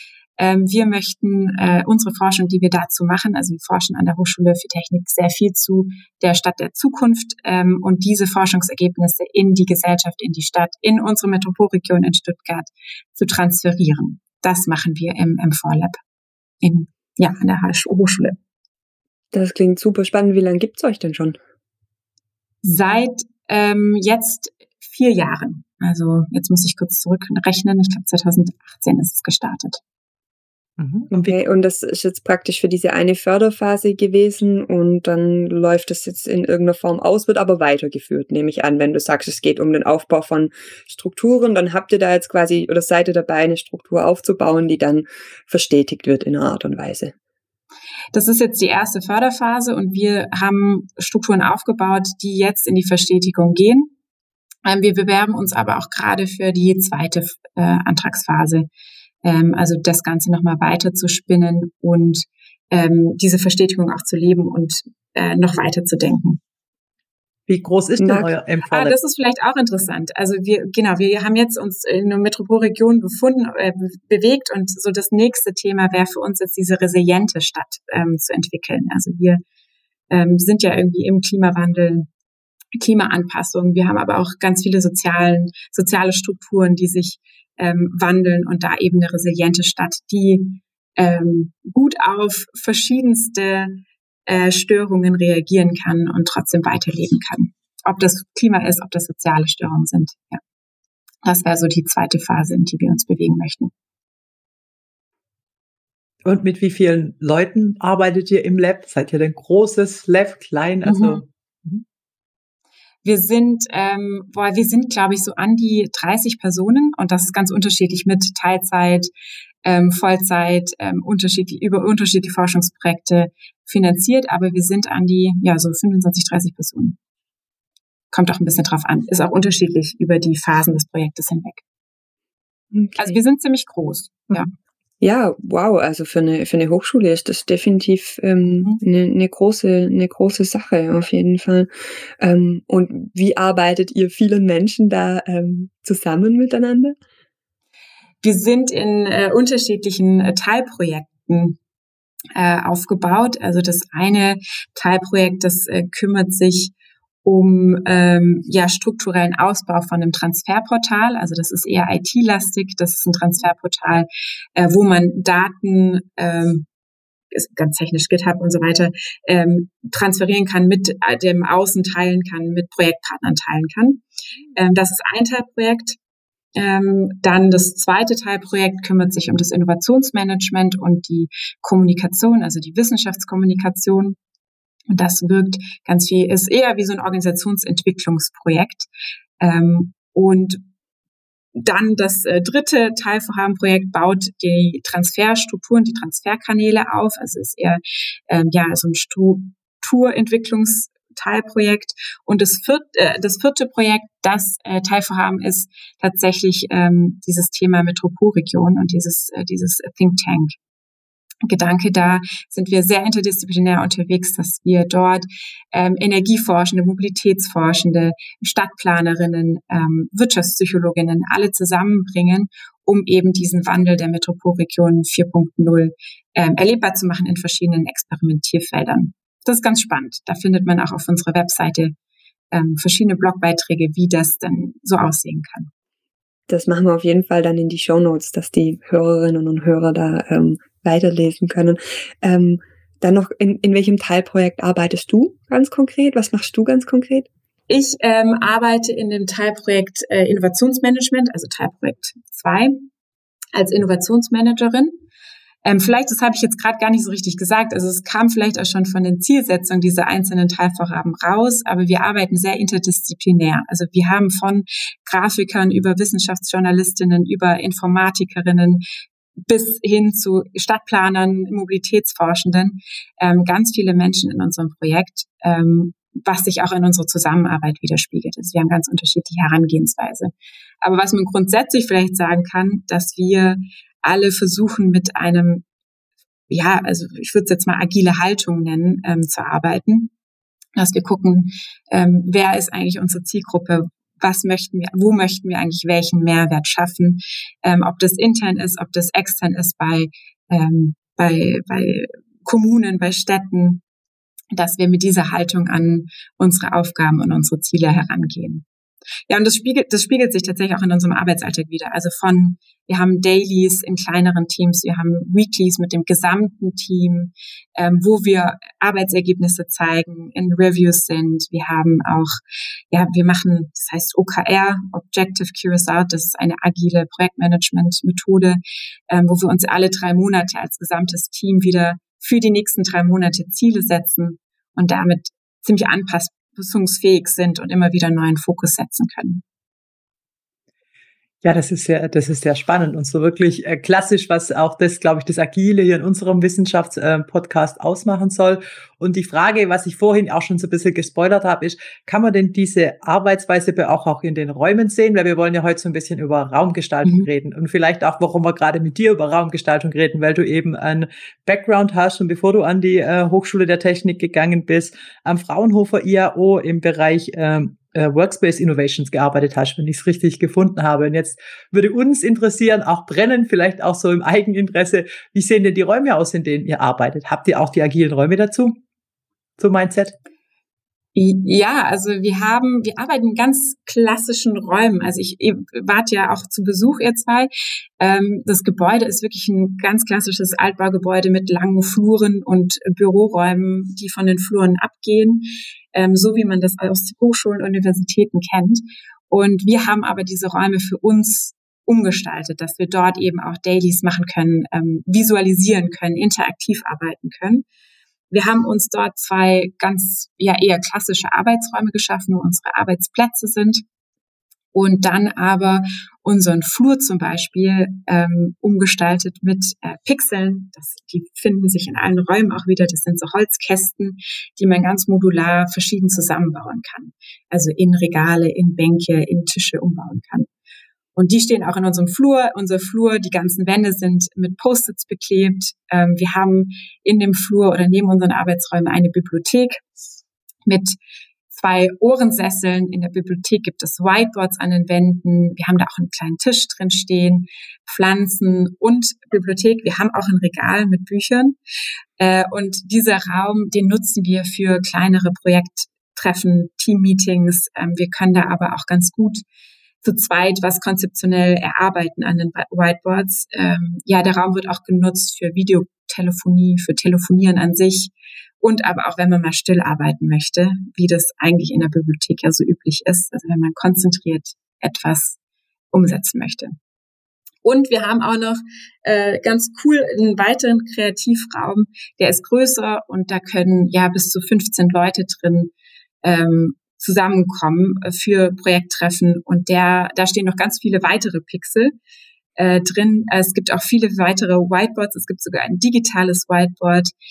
Ähm, wir möchten äh, unsere Forschung, die wir dazu machen, also wir forschen an der Hochschule für Technik sehr viel zu der Stadt der Zukunft ähm, und diese Forschungsergebnisse in die Gesellschaft, in die Stadt, in unsere Metropolregion in Stuttgart zu transferieren. Das machen wir im, im Vorlab in, ja, an der Hochschule. Das klingt super spannend. Wie lange gibt's euch denn schon? Seit ähm, jetzt vier Jahren. Also jetzt muss ich kurz zurückrechnen. Ich glaube 2018 ist es gestartet. Mhm. Okay, und das ist jetzt praktisch für diese eine Förderphase gewesen und dann läuft es jetzt in irgendeiner Form aus, wird aber weitergeführt, nehme ich an. Wenn du sagst, es geht um den Aufbau von Strukturen, dann habt ihr da jetzt quasi oder seid ihr dabei, eine Struktur aufzubauen, die dann verstetigt wird in einer Art und Weise. Das ist jetzt die erste Förderphase und wir haben Strukturen aufgebaut, die jetzt in die Verstetigung gehen. Ähm, wir bewerben uns aber auch gerade für die zweite äh, Antragsphase, ähm, also das Ganze nochmal weiter zu spinnen und ähm, diese Verstetigung auch zu leben und äh, noch weiter zu denken. Wie groß ist denn euer MV Ah, das ist vielleicht auch interessant. Also wir, genau, wir haben jetzt uns in einer Metropolregion befunden, äh, bewegt und so das nächste Thema wäre für uns jetzt diese resiliente Stadt ähm, zu entwickeln. Also wir ähm, sind ja irgendwie im Klimawandel, Klimaanpassung. Wir haben aber auch ganz viele sozialen, soziale Strukturen, die sich ähm, wandeln und da eben eine resiliente Stadt, die ähm, gut auf verschiedenste äh, Störungen reagieren kann und trotzdem weiterleben kann. Ob das Klima ist, ob das soziale Störungen sind. Ja. Das wäre so die zweite Phase, in die wir uns bewegen möchten. Und mit wie vielen Leuten arbeitet ihr im Lab? Seid ihr denn großes Lab, klein? Also mhm. Wir sind, ähm, boah, wir sind, glaube ich, so an die 30 Personen und das ist ganz unterschiedlich mit Teilzeit, ähm, Vollzeit, ähm, unterschiedlich, über unterschiedliche Forschungsprojekte finanziert, aber wir sind an die, ja, so 25, 30 Personen. Kommt auch ein bisschen drauf an. Ist auch unterschiedlich über die Phasen des Projektes hinweg. Okay. Also wir sind ziemlich groß. Mhm. Ja, wow, also für eine, für eine Hochschule ist das definitiv ähm, mhm. eine, eine, große, eine große Sache auf jeden Fall. Ähm, und wie arbeitet ihr vielen Menschen da ähm, zusammen miteinander? Wir sind in äh, unterschiedlichen äh, Teilprojekten äh, aufgebaut. Also das eine Teilprojekt, das äh, kümmert sich um ähm, ja strukturellen Ausbau von einem Transferportal. Also das ist eher IT-lastig. Das ist ein Transferportal, äh, wo man Daten ähm, ist ganz technisch GitHub und so weiter, ähm, transferieren kann, mit äh, dem Außen teilen kann, mit Projektpartnern teilen kann. Ähm, das ist ein Teilprojekt. Ähm, dann das zweite Teilprojekt kümmert sich um das Innovationsmanagement und die Kommunikation, also die Wissenschaftskommunikation. Und das wirkt ganz viel, ist eher wie so ein Organisationsentwicklungsprojekt. Ähm, und dann das äh, dritte Teilvorhabenprojekt baut die Transferstrukturen, die Transferkanäle auf. Also ist eher ähm, ja so ein Strukturentwicklungs Teilprojekt. Und das vierte, äh, das vierte Projekt, das äh, Teilvorhaben ist tatsächlich ähm, dieses Thema Metropolregion und dieses, äh, dieses Think Tank. Gedanke, da sind wir sehr interdisziplinär unterwegs, dass wir dort ähm, Energieforschende, Mobilitätsforschende, Stadtplanerinnen, ähm, Wirtschaftspsychologinnen alle zusammenbringen, um eben diesen Wandel der Metropolregion 4.0 ähm, erlebbar zu machen in verschiedenen Experimentierfeldern. Das ist ganz spannend. Da findet man auch auf unserer Webseite ähm, verschiedene Blogbeiträge, wie das dann so aussehen kann. Das machen wir auf jeden Fall dann in die Show Notes, dass die Hörerinnen und Hörer da ähm, weiterlesen können. Ähm, dann noch, in, in welchem Teilprojekt arbeitest du ganz konkret? Was machst du ganz konkret? Ich ähm, arbeite in dem Teilprojekt äh, Innovationsmanagement, also Teilprojekt 2, als Innovationsmanagerin. Ähm, vielleicht, das habe ich jetzt gerade gar nicht so richtig gesagt, also es kam vielleicht auch schon von den Zielsetzungen dieser einzelnen Teilvorhaben raus, aber wir arbeiten sehr interdisziplinär. Also wir haben von Grafikern über Wissenschaftsjournalistinnen, über Informatikerinnen bis hin zu Stadtplanern, Mobilitätsforschenden, ähm, ganz viele Menschen in unserem Projekt, ähm, was sich auch in unserer Zusammenarbeit widerspiegelt. Also wir haben ganz unterschiedliche Herangehensweise. Aber was man grundsätzlich vielleicht sagen kann, dass wir alle versuchen mit einem, ja, also ich würde es jetzt mal agile Haltung nennen, ähm, zu arbeiten. Dass wir gucken, ähm, wer ist eigentlich unsere Zielgruppe, was möchten wir, wo möchten wir eigentlich welchen Mehrwert schaffen, ähm, ob das intern ist, ob das extern ist bei, ähm, bei, bei Kommunen, bei Städten, dass wir mit dieser Haltung an unsere Aufgaben und unsere Ziele herangehen. Ja, und das spiegelt, das spiegelt sich tatsächlich auch in unserem Arbeitsalltag wieder. Also von, wir haben Dailies in kleineren Teams, wir haben Weeklies mit dem gesamten Team, ähm, wo wir Arbeitsergebnisse zeigen, in Reviews sind. Wir haben auch, ja, wir machen, das heißt OKR, Objective Curious Out, das ist eine agile Projektmanagement-Methode, ähm, wo wir uns alle drei Monate als gesamtes Team wieder für die nächsten drei Monate Ziele setzen und damit ziemlich anpassbar anpassungsfähig sind und immer wieder neuen Fokus setzen können. Ja, das ist sehr, das ist sehr spannend und so wirklich äh, klassisch, was auch das, glaube ich, das Agile hier in unserem Wissenschaftspodcast äh, ausmachen soll. Und die Frage, was ich vorhin auch schon so ein bisschen gespoilert habe, ist, kann man denn diese Arbeitsweise auch, auch in den Räumen sehen? Weil wir wollen ja heute so ein bisschen über Raumgestaltung mhm. reden und vielleicht auch, warum wir gerade mit dir über Raumgestaltung reden, weil du eben einen Background hast und bevor du an die äh, Hochschule der Technik gegangen bist, am Fraunhofer IAO im Bereich ähm, äh, Workspace Innovations gearbeitet hast, wenn ich es richtig gefunden habe. Und jetzt würde uns interessieren, auch brennen, vielleicht auch so im Eigeninteresse, wie sehen denn die Räume aus, in denen ihr arbeitet? Habt ihr auch die agilen Räume dazu? Zum Mindset? Ja, also wir haben, wir arbeiten in ganz klassischen Räumen. Also ich wart ja auch zu Besuch, ihr zwei. Ähm, das Gebäude ist wirklich ein ganz klassisches Altbaugebäude mit langen Fluren und Büroräumen, die von den Fluren abgehen, ähm, so wie man das aus Hochschulen und Universitäten kennt. Und wir haben aber diese Räume für uns umgestaltet, dass wir dort eben auch Dailies machen können, ähm, visualisieren können, interaktiv arbeiten können. Wir haben uns dort zwei ganz, ja, eher klassische Arbeitsräume geschaffen, wo unsere Arbeitsplätze sind. Und dann aber unseren Flur zum Beispiel ähm, umgestaltet mit äh, Pixeln. Das, die finden sich in allen Räumen auch wieder. Das sind so Holzkästen, die man ganz modular verschieden zusammenbauen kann. Also in Regale, in Bänke, in Tische umbauen kann. Und die stehen auch in unserem Flur. Unser Flur, die ganzen Wände sind mit Post-its beklebt. Ähm, wir haben in dem Flur oder neben unseren Arbeitsräumen eine Bibliothek mit zwei Ohrensesseln. In der Bibliothek gibt es Whiteboards an den Wänden. Wir haben da auch einen kleinen Tisch drin stehen, Pflanzen und Bibliothek. Wir haben auch ein Regal mit Büchern. Äh, und dieser Raum, den nutzen wir für kleinere Projekttreffen, Teammeetings. Ähm, wir können da aber auch ganz gut zu zweit was konzeptionell erarbeiten an den Whiteboards. Ähm, ja, der Raum wird auch genutzt für Videotelefonie, für Telefonieren an sich und aber auch wenn man mal still arbeiten möchte, wie das eigentlich in der Bibliothek ja so üblich ist, also wenn man konzentriert etwas umsetzen möchte. Und wir haben auch noch äh, ganz cool einen weiteren Kreativraum, der ist größer und da können ja bis zu 15 Leute drin ähm, zusammenkommen äh, für Projekttreffen und der, da stehen noch ganz viele weitere Pixel äh, drin. Es gibt auch viele weitere Whiteboards. Es gibt sogar ein digitales Whiteboard